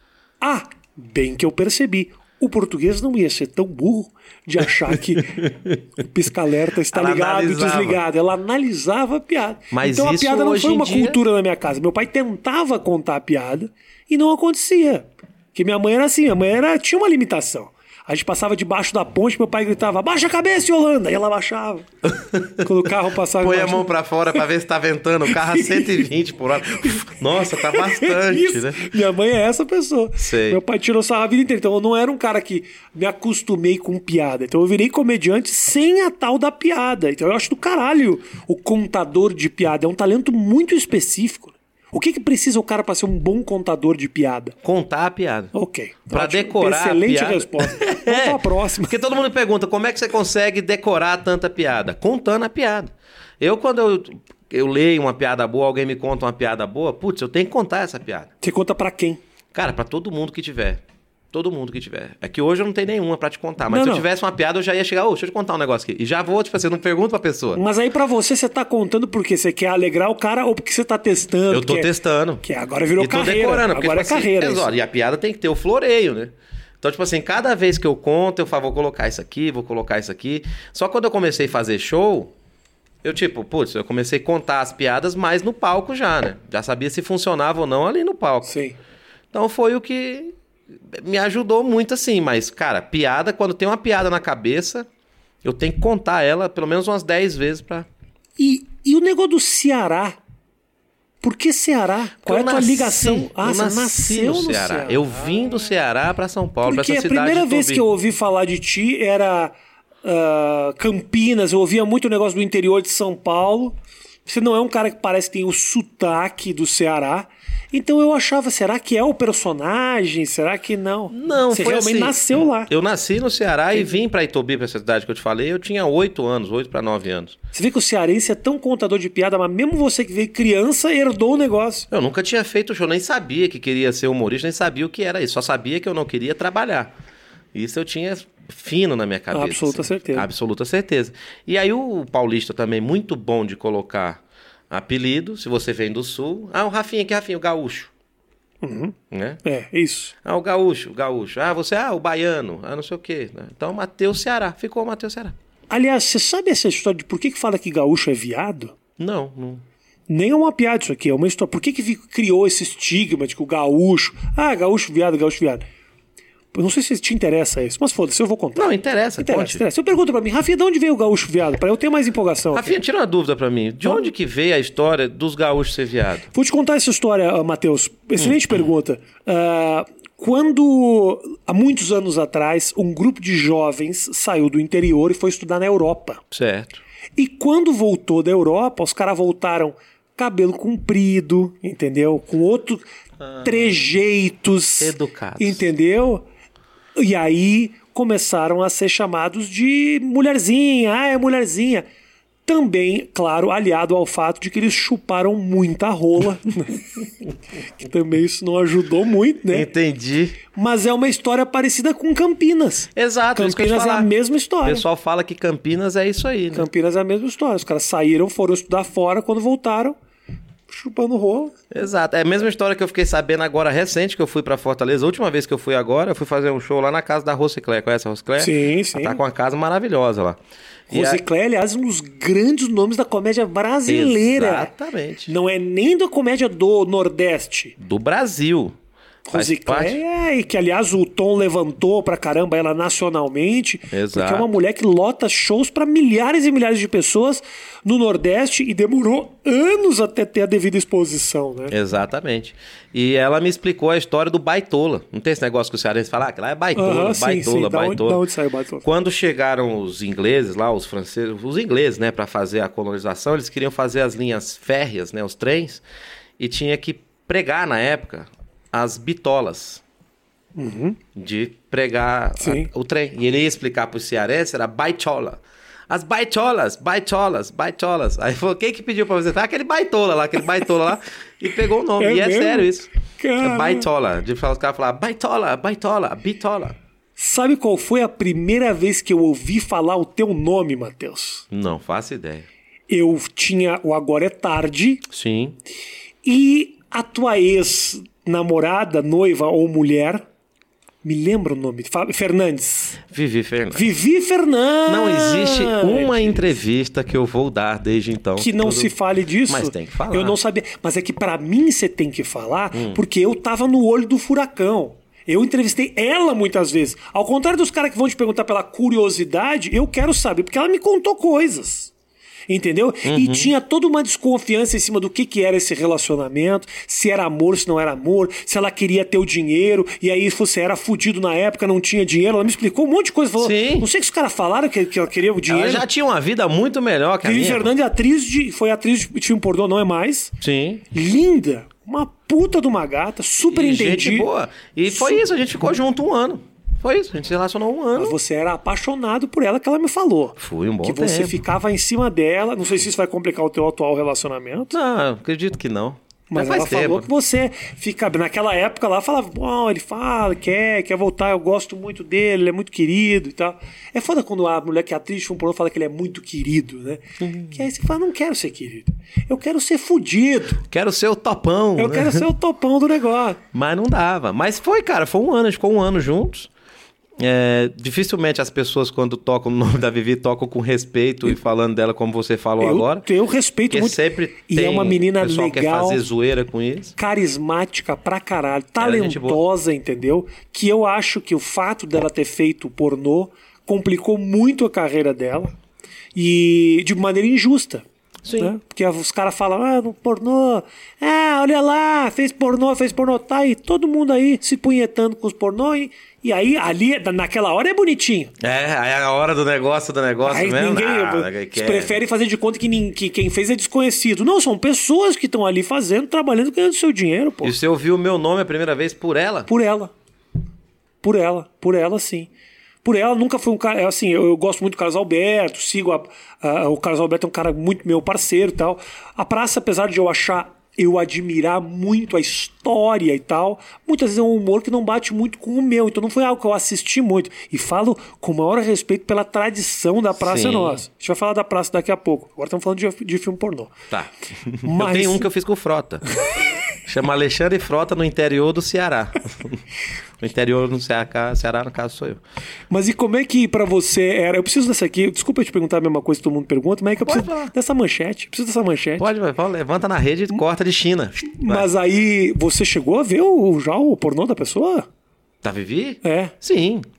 Ah, bem que eu percebi. O português não ia ser tão burro de achar que o pisca-alerta está Ela ligado e analisava. desligado piada, ela analisava a piada. Mas então a isso piada não hoje foi em uma dia- cultura na minha casa. Meu pai tentava contar a piada e não acontecia. Porque minha mãe era assim, minha mãe era, tinha uma limitação. A gente passava debaixo da ponte, meu pai gritava, baixa a cabeça, Yolanda! E ela baixava. Quando o carro passava... Põe a embaixo- mão pra fora pra ver se tá ventando. O carro a 120 por hora. Nossa, tá bastante, Isso. né? Minha mãe é essa pessoa. Sei. Meu pai tirou sarro a vida inteira. Então eu não era um cara que me acostumei com piada. Então eu virei comediante sem a tal da piada. Então eu acho do caralho o contador de piada. É um talento muito específico. O que, que precisa o cara pra ser um bom contador de piada? Contar a piada. Ok. Pra Ótimo. decorar a Excelente piada. resposta. Vamos pra próxima. Porque todo mundo me pergunta, como é que você consegue decorar tanta piada? Contando a piada. Eu, quando eu, eu leio uma piada boa, alguém me conta uma piada boa, putz, eu tenho que contar essa piada. Você conta pra quem? Cara, pra todo mundo que tiver. Todo mundo que tiver. É que hoje eu não tenho nenhuma pra te contar, mas Não, se eu não. tivesse uma piada, eu já ia chegar, ô, deixa eu te contar um negócio aqui. E já vou, tipo assim, eu não pergunto pra pessoa. Mas aí pra você, você tá contando porque você quer alegrar o cara ou porque você tá testando? Eu tô que é- testando. Que agora virou e tô carreira. decorando, porque, agora tipo é assim, carreira. isso. exato. E a piada tem que ter o floreio, né? Então, tipo assim, cada vez que eu conto, eu falo, vou colocar isso aqui, vou colocar isso aqui. Só quando eu comecei a fazer show, eu tipo, putz, eu comecei a contar as piadas mais no palco já, né? Já sabia se funcionava ou não ali no palco. Sim. Então foi o que me ajudou muito assim, mas cara, piada, quando tem uma piada na cabeça, eu tenho que contar ela pelo menos umas 10 vezes pra... E, e o negócio do Ceará? Por que Ceará? Qual é a Eu tua nasci- ligação? Ah, eu você nasci nasceu no Ceará. Eu vim do Ceará pra São Paulo, Porque é pra a essa cidade primeira vez Tubi. que eu ouvi falar de ti era ah, Campinas, eu ouvia muito o negócio do interior de São Paulo. Você não é um cara que parece que tem o sotaque do Ceará. Então eu achava, será que é o personagem? Será que não? Não, Você foi realmente assim. nasceu lá. Eu nasci no Ceará e vim pra Itobi, pra essa cidade que eu te falei, eu tinha 8 anos, 8 pra 9 anos. Você vê que o cearense é tão contador de piada, mas mesmo você que veio criança herdou o negócio. Eu nunca tinha feito show, nem sabia que queria ser humorista, nem sabia o que era isso. Só sabia que eu não queria trabalhar. Isso eu tinha fino na minha cabeça. assim. Absoluta certeza. Absoluta certeza. E aí o paulista também, muito bom de colocar apelido, se você vem do sul. Ah, o Rafinha, que Rafinha, o gaúcho. Né? É, isso. Ah, o gaúcho, o gaúcho. Ah, você, ah, o baiano, ah, não sei o quê. né? Então, Matheus Ceará. Ficou Matheus Ceará. Aliás, você sabe essa história de por que, que fala que gaúcho é viado? Não, não. Nem é uma piada isso aqui, é uma história. Por que, que vi- criou esse estigma de que o gaúcho. Ah, gaúcho viado, gaúcho viado. Eu não sei se te interessa isso, mas foda-se, eu vou contar. Não, interessa, interessa, Tá, conte. interessa. Eu pergunto pra mim, Rafinha, de onde veio o gaúcho viado? Pra eu ter mais empolgação. Rafinha, tira uma dúvida pra mim. De onde que veio a história dos gaúchos ser viado? Vou te contar essa história, ah, Matheus. Hum. Excelente pergunta. Ah, quando, há muitos anos atrás, um grupo de jovens saiu do interior e foi estudar na Europa. Certo. E quando voltou da Europa, os caras voltaram cabelo comprido, entendeu? Com outro trejeitos. Educados. Entendeu? E aí começaram a ser chamados de mulherzinha, ah, é mulherzinha. Também, claro, aliado ao fato de que eles chuparam muita rola. né? que também isso não ajudou muito, né? Entendi. Mas é uma história parecida com Campinas. Exato, isso que eu ia te Campinas é a falar. mesma O história. pessoal fala que Campinas é isso aí, né? Campinas é a mesma história. Os caras saíram, foram estudar fora, quando voltaram, chupando rolo. Exato. É a mesma história que eu fiquei sabendo agora recente que eu fui pra Fortaleza. A última vez que eu fui agora, eu fui fazer um show lá na casa da Rosicler. Conhece a Rosicler? Sim, sim. Ela tá com uma casa maravilhosa lá. E a- Rosiclé, aliás, um dos grandes nomes da comédia brasileira. Exatamente. Não é nem da comédia do Nordeste. Do Brasil. Faz parte- Rosiclé, é, e que aliás o Tom levantou pra caramba ela nacionalmente. Exato. Porque é uma mulher que lota shows pra milhares e milhares de pessoas no Nordeste e demorou anos até ter a devida exposição, É. né? Exatamente. E ela me explicou a história do baitola. Não tem esse negócio que o cearense fala, ah, que lá é baitola, Aham, sim, baitola, sim. Da onde- baitola. da onde saiu baitola? Quando chegaram os ingleses lá, os franceses, os ingleses, né, para fazer a colonização, eles queriam fazer as linhas férreas, né, os trens, e tinha que pregar na época as bitolas. De pregar a- Sim. o trem. E ele ia explicar pro cearense, era baitola. As baitolas, baitolas, baitolas. Aí falou, quem que pediu pra você? Ah, aquele baitola lá, aquele baitola lá. E pegou o nome É e é mesmo? sério isso. Caramba. É baitola. De falar, os caras falar baitola, baitola, bitola. Sabe qual foi a primeira vez que eu ouvi falar o teu nome, Matheus? Não faço ideia. Eu tinha o Agora é Tarde Sim. e a tua ex-namorada, noiva ou mulher, me lembra o nome, Fa- Fernandes. Vivi Fernandes. Vivi Fernandes! Não existe uma entrevista que eu vou dar desde então. Ah, Que não Tudo- se fale disso. Mas tem que falar. Hum. Eu não sabia. Mas é que pra mim você tem que falar, porque eu tava no olho do furacão. Eu entrevistei ela muitas vezes. Ao contrário dos caras que vão te perguntar pela curiosidade, eu quero saber, porque ela me contou coisas. Entendeu? E Uhum. tinha toda uma desconfiança em cima do que, que era esse relacionamento, se era amor, se não era amor, se ela queria ter o dinheiro, e aí você era fudido na época, não tinha dinheiro. Ela me explicou um monte de coisa. Falou, Sim. Não sei o que os caras falaram que, que ela queria o dinheiro. Ela já tinha uma vida muito melhor que a Vivi minha. Fernandes, é atriz de, foi atriz de filme pornô, não é mais. Sim. Linda, uma puta de uma gata, super E entendi. gente boa. E foi isso, a gente ficou junto um ano. Foi isso, a gente se relacionou um ano. Mas você era apaixonado por ela, que ela me falou. Fui um bom Que você tempo. ficava em cima dela. Não sei se isso vai complicar o teu atual relacionamento. Não, acredito que não. Mas ela faz falou tempo. que você fica. Naquela época lá falava, bom, ele fala, quer, quer voltar, eu gosto muito dele, ele é muito querido e tal. É foda quando a mulher que é atriz um pornô fala que ele é muito querido, né? Uhum. Que aí você fala, não quero ser querido. Eu quero ser fudido. Quero ser o topão. Eu né? quero ser o topão do negócio. Mas não dava. Mas foi, cara, foi um ano, a gente ficou um ano juntos. É, dificilmente as pessoas, quando tocam o nome da Vivi, tocam com respeito e falando dela como você falou Eu, agora. eu respeito Porque muito. sempre e tem é uma menina pessoal que quer legal. fazer zoeira com isso. carismática pra caralho, Ela é gente talentosa, entendeu? Que eu acho que o fato dela ter feito pornô complicou muito a carreira dela e de maneira injusta. Sim. né? Porque os caras falam, ah, no pornô, ah, olha lá, fez pornô, fez pornô, tá aí, todo mundo aí se punhetando com os pornô, e, e aí, ali, naquela hora é bonitinho. É, aí é a hora do negócio do negócio Aí mesmo. ninguém Ah, que eles é- preferem fazer de conta que, nin- que quem fez é desconhecido. Não, são pessoas que estão ali fazendo, trabalhando, ganhando seu dinheiro, pô. E você ouviu o meu nome a primeira vez por ela? Por ela. Por ela. Por ela, sim. Por ela, nunca foi um cara. é Assim, eu, eu gosto muito do Carlos Alberto, sigo. a- a- o Carlos Alberto é um cara muito meu parceiro e tal. A praça, apesar de eu achar. Eu admirar muito a história e tal. Muitas vezes é um humor que não bate muito com o meu, então não foi algo que eu assisti muito. E falo com o maior respeito pela tradição da Praça Sim. Nossa. A gente vai falar da Praça daqui a pouco. Agora estamos falando de, de filme pornô. Tá. Mas- Eu tenho um que eu fiz com o Frota. Chama Alexandre Frota no interior do Ceará. no interior do Ceará, Ceará, no caso, sou eu. Mas e como é que pra você era? Eu preciso dessa aqui. Desculpa eu te perguntar a mesma coisa que todo mundo pergunta, mas é que eu Pode preciso falar. dessa manchete. Preciso dessa manchete. Pode, vai, Paulo, levanta na rede e corta de China. Vai. Mas aí você chegou a ver o, já o pornô da pessoa? Tá Vivi? É. Sim,